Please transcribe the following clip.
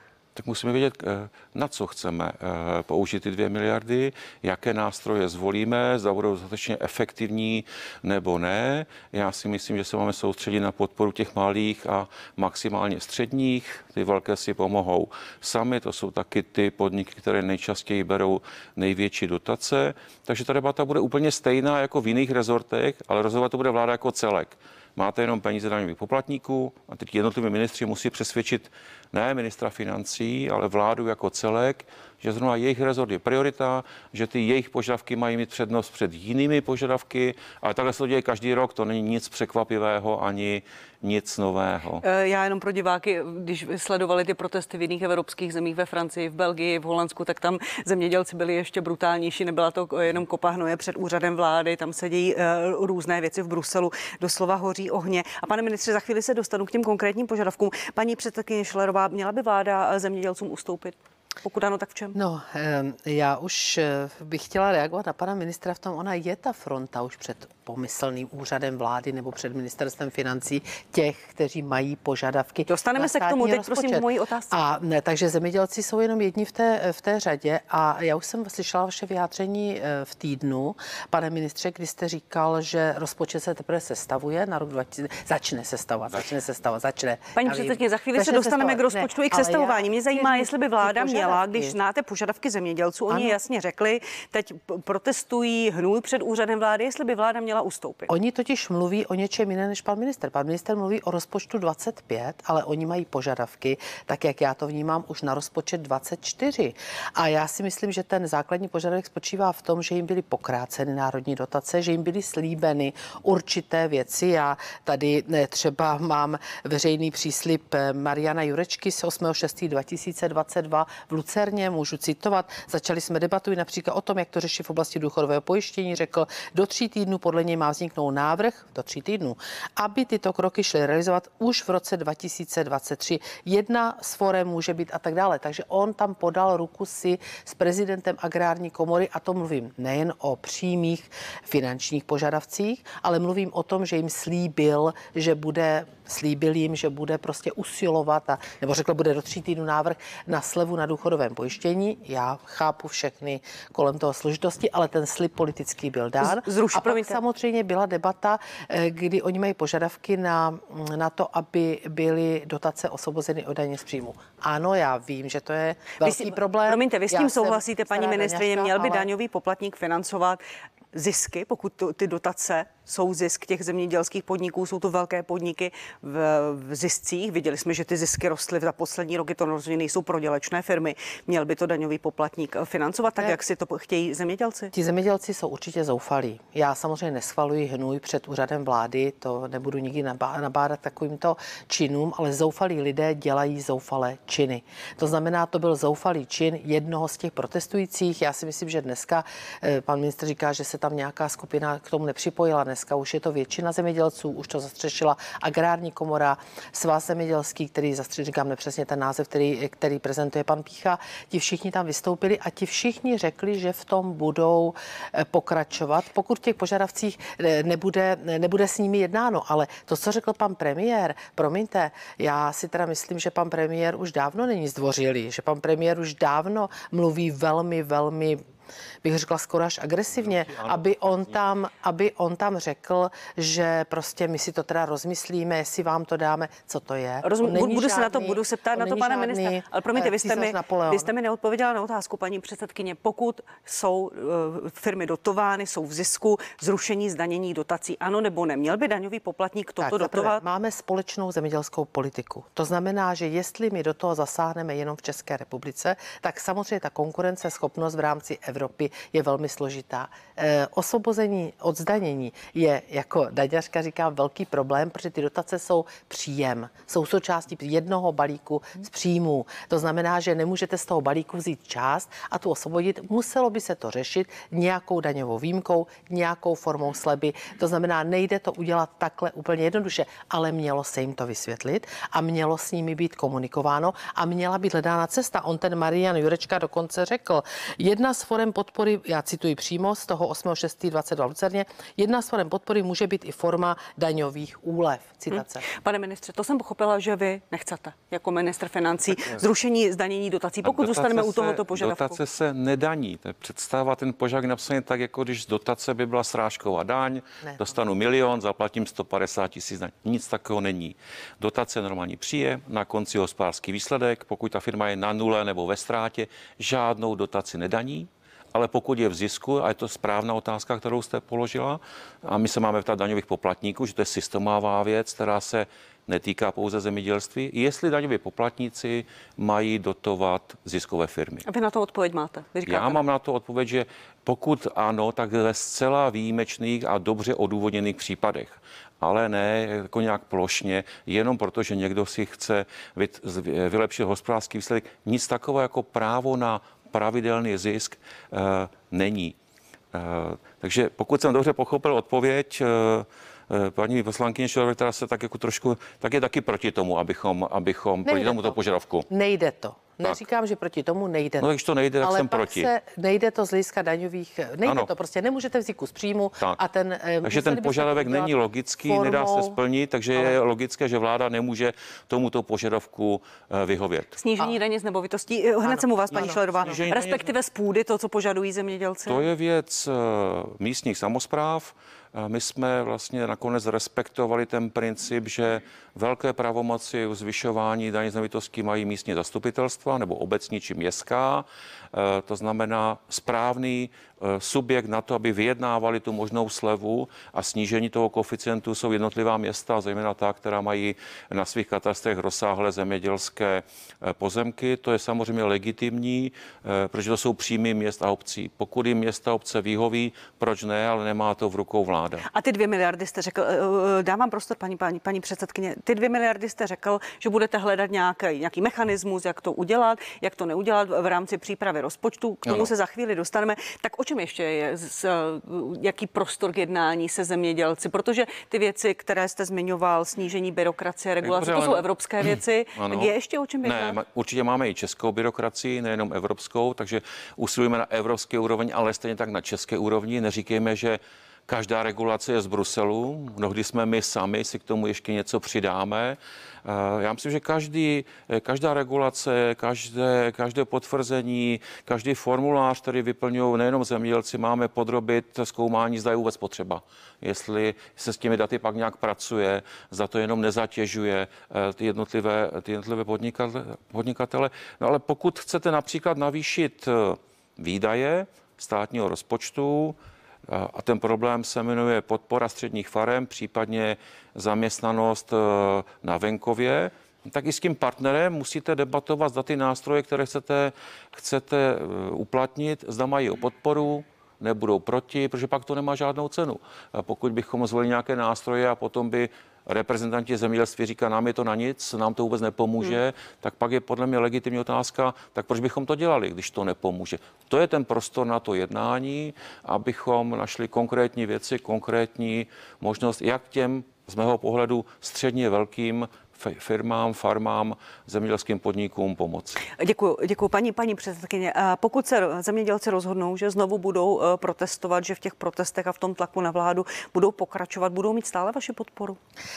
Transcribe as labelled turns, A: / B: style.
A: tak musíme vědět, eh, na co chceme eh, použít ty dvě miliardy, jaké nástroje zvolíme, zda budou dostatečně efektivní nebo ne. Já si myslím, že se máme soustředit na podporu těch malých a maximálně středních. Ty velké si pomohou sami, to jsou taky ty podniky, které nejčastěji berou největší dotace. Takže ta debata bude úplně stejná jako v jiných rezortech, ale rozhodovat to bude vláda jako celek máte jenom peníze daňových poplatníků a teď jednotliví ministři musí přesvědčit ne ministra financí, ale vládu jako celek, že zrovna jejich rezort je priorita, že ty jejich požadavky mají mít přednost před jinými požadavky, ale takhle se to děje každý rok, to není nic překvapivého ani nic nového.
B: Eh, já jenom pro diváky, když sledovali ty protesty v jiných evropských zemích, ve Francii, v Belgii, v Holandsku, tak tam zemědělci byli ještě brutálnější. Nebyla to jenom kopa hnoje před úřadem vlády, tam se dějí uh, různé věci v Bruselu, doslova hoří ohně. A pane ministře, za chvíli se dostanu k těm konkrétním požadavkům. Paní předsedkyně Šlerová, měla by vláda zemědělcům ustoupit? Pokud ano, tak v čem?
C: No, já už eh, bych chtěla reagovat na pana ministra v tom, ona je ta fronta už před pomyslným úřadem vlády nebo před ministerstvem financí těch, kteří mají požadavky.
B: Dostaneme se k tomu, teď rozpočet. prosím mojí otázce.
C: A ne, takže zemědělci jsou jenom jedni v té, v té řadě a já už jsem slyšela vaše vyjádření eh, v týdnu, pane ministře, kdy jste říkal, že rozpočet se teprve sestavuje na rok 2000, začne sestavovat, začne sestavovat, začne.
B: Paní předsedkyně, za chvíli se dostaneme k rozpočtu ne, i k sestavování. Mě zajímá, jestli by vláda měla, když znáte požadavky zemědělců, oni ano. jasně řekli, teď protestují hnůj před úřadem vlády, jestli by vláda měla ustoupit.
C: Oni totiž mluví o něčem jiném než pan minister. Pan minister mluví o rozpočtu 25, ale oni mají požadavky, tak jak já to vnímám, už na rozpočet 24. A já si myslím, že ten základní požadavek spočívá v tom, že jim byly pokráceny národní dotace, že jim byly slíbeny určité věci. Já tady ne, třeba mám veřejný příslip eh, Mariana Jurečky z 8.6.2022 v Lucerně, můžu citovat. Začali jsme debatu například o tom, jak to řešit v oblasti důchodového pojištění. Řekl, do tří týdnů podle něj má vzniknout návrh, do tří týdnů, aby tyto kroky šly realizovat už v roce 2023. Jedna z forem může být a tak dále. Takže on tam podal ruku si s prezidentem agrární komory a to mluvím nejen o přímých finančních požadavcích, ale mluvím o tom, že jim slíbil, že bude slíbil jim, že bude prostě usilovat, a, nebo řekl, bude do tří týdnů návrh na slevu na důchodovém pojištění. Já chápu všechny kolem toho složitosti, ale ten slib politický byl dán.
B: Zruš,
C: a pak samozřejmě byla debata, eh, kdy oni mají požadavky na, na to, aby byly dotace osvobozeny od daně z příjmu. Ano, já vím, že to je velký vy si, problém.
B: Promiňte, vy s tím já souhlasíte, paní ministrině, měl by ale... daňový poplatník financovat zisky, pokud ty dotace jsou zisk těch zemědělských podniků, jsou to velké podniky v, v ziscích. Viděli jsme, že ty zisky rostly za poslední roky, to rozhodně nejsou prodělečné firmy. Měl by to daňový poplatník financovat tak, jak si to chtějí zemědělci?
C: Ti zemědělci jsou určitě zoufalí. Já samozřejmě neschvaluji hnůj před úřadem vlády, to nebudu nikdy nabádat takovýmto činům, ale zoufalí lidé dělají zoufalé činy. To znamená, to byl zoufalý čin jednoho z těch protestujících. Já si myslím, že dneska eh, pan ministr říká, že se tam nějaká skupina k tomu nepřipojila. Dneska už je to většina zemědělců, už to zastřešila agrární komora, svaz zemědělský, který zastřešil, říkám nepřesně ten název, který, který prezentuje pan Pícha. Ti všichni tam vystoupili a ti všichni řekli, že v tom budou eh, pokračovat, pokud v těch požadavcích eh, nebude, nebude s nimi jednáno. Ale to, co řekl pan premiér, promiňte, já si teda myslím, že pan premiér už dávno není zdvořilý, že pan premiér už dávno mluví velmi, velmi bych řekla skoro až agresivně, aby on tam, aby on tam řekl, že prostě my si to teda rozmyslíme, jestli vám to dáme, co to je.
B: Rozum, budu žádný, se na to, budu se ptát na to pana ministra. Ale promiňte, vy jste, mi, vy jste mi neodpověděla na otázku, paní předsedkyně. Pokud jsou uh, firmy dotovány, jsou v zisku, zrušení zdanění dotací, ano nebo ne? Měl by daňový poplatník toto tak, dotovat?
C: Máme společnou zemědělskou politiku. To znamená, že jestli my do toho zasáhneme jenom v České republice, tak samozřejmě ta konkurenceschopnost v rámci Evropy je velmi složitá. E, osvobození od zdanění je, jako daňařka říkám, velký problém, protože ty dotace jsou příjem, jsou součástí jednoho balíku z příjmů. To znamená, že nemůžete z toho balíku vzít část a tu osvobodit. Muselo by se to řešit nějakou daňovou výjimkou, nějakou formou sleby. To znamená, nejde to udělat takhle úplně jednoduše, ale mělo se jim to vysvětlit a mělo s nimi být komunikováno a měla být hledána cesta. On ten Marian Jurečka dokonce řekl, jedna z forem podpory podpory, já cituji přímo z toho 8.6.22 Lucerně, jedna z forem podpory může být i forma daňových úlev. Citace. Hmm.
B: Pane ministře, to jsem pochopila, že vy nechcete jako ministr financí tak, zrušení zdanění dotací, pokud zůstaneme u tohoto požadavku.
A: Dotace se nedaní. To je představa ten požadavek napsaný tak, jako když dotace by byla srážková daň, ne. dostanu milion, zaplatím 150 tisíc daň. Nic takového není. Dotace je normální příjem, na konci hospodářský výsledek, pokud ta firma je na nule nebo ve ztrátě, žádnou dotaci nedaní ale pokud je v zisku, a je to správná otázka, kterou jste položila, a my se máme ptát daňových poplatníků, že to je systémová věc, která se netýká pouze zemědělství, jestli daňoví poplatníci mají dotovat ziskové firmy.
B: A vy na to odpověď máte?
A: Vy Já mám na to odpověď, že pokud ano, tak ve zcela výjimečných a dobře odůvodněných případech ale ne jako nějak plošně, jenom proto, že někdo si chce vylepšit hospodářský výsledek. Nic takového jako právo na pravidelný zisk uh, není. Uh, takže pokud jsem dobře pochopil odpověď, uh, paní poslankyně Šilové, která se tak jako trošku, tak je taky proti tomu, abychom, abychom proti tomuto to. požadavku.
C: Nejde to. Neříkám, že proti tomu nejde.
A: No, když to nejde, tak
C: ale
A: jsem
C: pak
A: proti.
C: Se nejde to z hlediska daňových, nejde ano. to prostě, nemůžete vzít kus příjmu
A: tak.
C: a ten...
A: Eh, takže ten požadavek není logický, formou, nedá se splnit, takže ale... je logické, že vláda nemůže tomuto požadavku eh, vyhovět.
B: Snížení a... daně z nemovitostí, eh, hned jsem u vás, paní Šlerová, respektive z půdy, to, co požadují zemědělci.
A: To je věc místních samozpráv. My jsme vlastně nakonec respektovali ten princip, že velké pravomoci u zvyšování daní z nemovitostí mají místní zastupitelstva nebo obecní či městská. Eh, to znamená správný subjekt na to, aby vyjednávali tu možnou slevu a snížení toho koeficientu jsou jednotlivá města, zejména ta, která mají na svých katastrech rozsáhlé zemědělské eh, pozemky. To je samozřejmě legitimní, protože to jsou příjmy měst a obcí. Pokud jim města a obce vyhoví, proč ne, ale nemá to v rukou vláda.
B: A ty dvě miliardy jste řekl, dávám prostor paní, paní, paní předsedkyně, ty dvě miliardy jste řekl, že budete hledat nějaký, nějaký mechanismus, jak to udělat, jak to neudělat v rámci přípravy rozpočtu, k tomu ano. se za chvíli dostaneme. Tak o čem ještě je, z, jaký prostor k jednání se zemědělci? Protože ty věci, které jste zmiňoval, snížení byrokracie, regulace, to jsou evropské věci. Ano. Je ještě o čem jednat?
A: Ne, určitě máme i českou byrokracii, nejenom evropskou, takže usilujeme na evropské úroveň, ale stejně tak na české úrovni. Neříkejme, že Každá regulace je z Bruselu, mnohdy jsme my sami, si k tomu ještě něco přidáme. Eh, já myslím, že každý, eh, každá regulace, každé, každé potvrzení, každý formulář, který vyplňují nejenom zemědělci, máme podrobit zkoumání, zda je vůbec potřeba. Jestli se s těmi daty pak nějak pracuje, za to jenom nezatěžuje eh, ty jednotlivé, ty jednotlivé podnikatele. No ale pokud chcete například navýšit výdaje státního rozpočtu, a ten problém se jmenuje podpora středních farem, případně zaměstnanost eh, na venkově, tak i s tím partnerem musíte debatovat, zda ty nástroje, které chcete, chcete eh, uplatnit, zda mají o podporu, nebudou proti, protože pak to nemá žádnou cenu. A pokud bychom zvolili nějaké nástroje a potom by reprezentanti zemědělství říká, nám je to na nic, nám to vůbec nepomůže, hmm. tak pak je podle mě legitimní otázka, tak proč bychom to dělali, když to nepomůže. To je ten prostor na to jednání, abychom našli konkrétní věci, konkrétní možnost, jak těm z mého pohledu středně velkým firmám, farmám, zemědělským podnikům pomoci.
B: Děkuji, děkuji paní, paní předsedkyně. Pokud se zemědělci rozhodnou, že znovu budou eh, protestovat, že v těch protestech a v tom tlaku na vládu budou pokračovat, budou mít stále vaši podporu?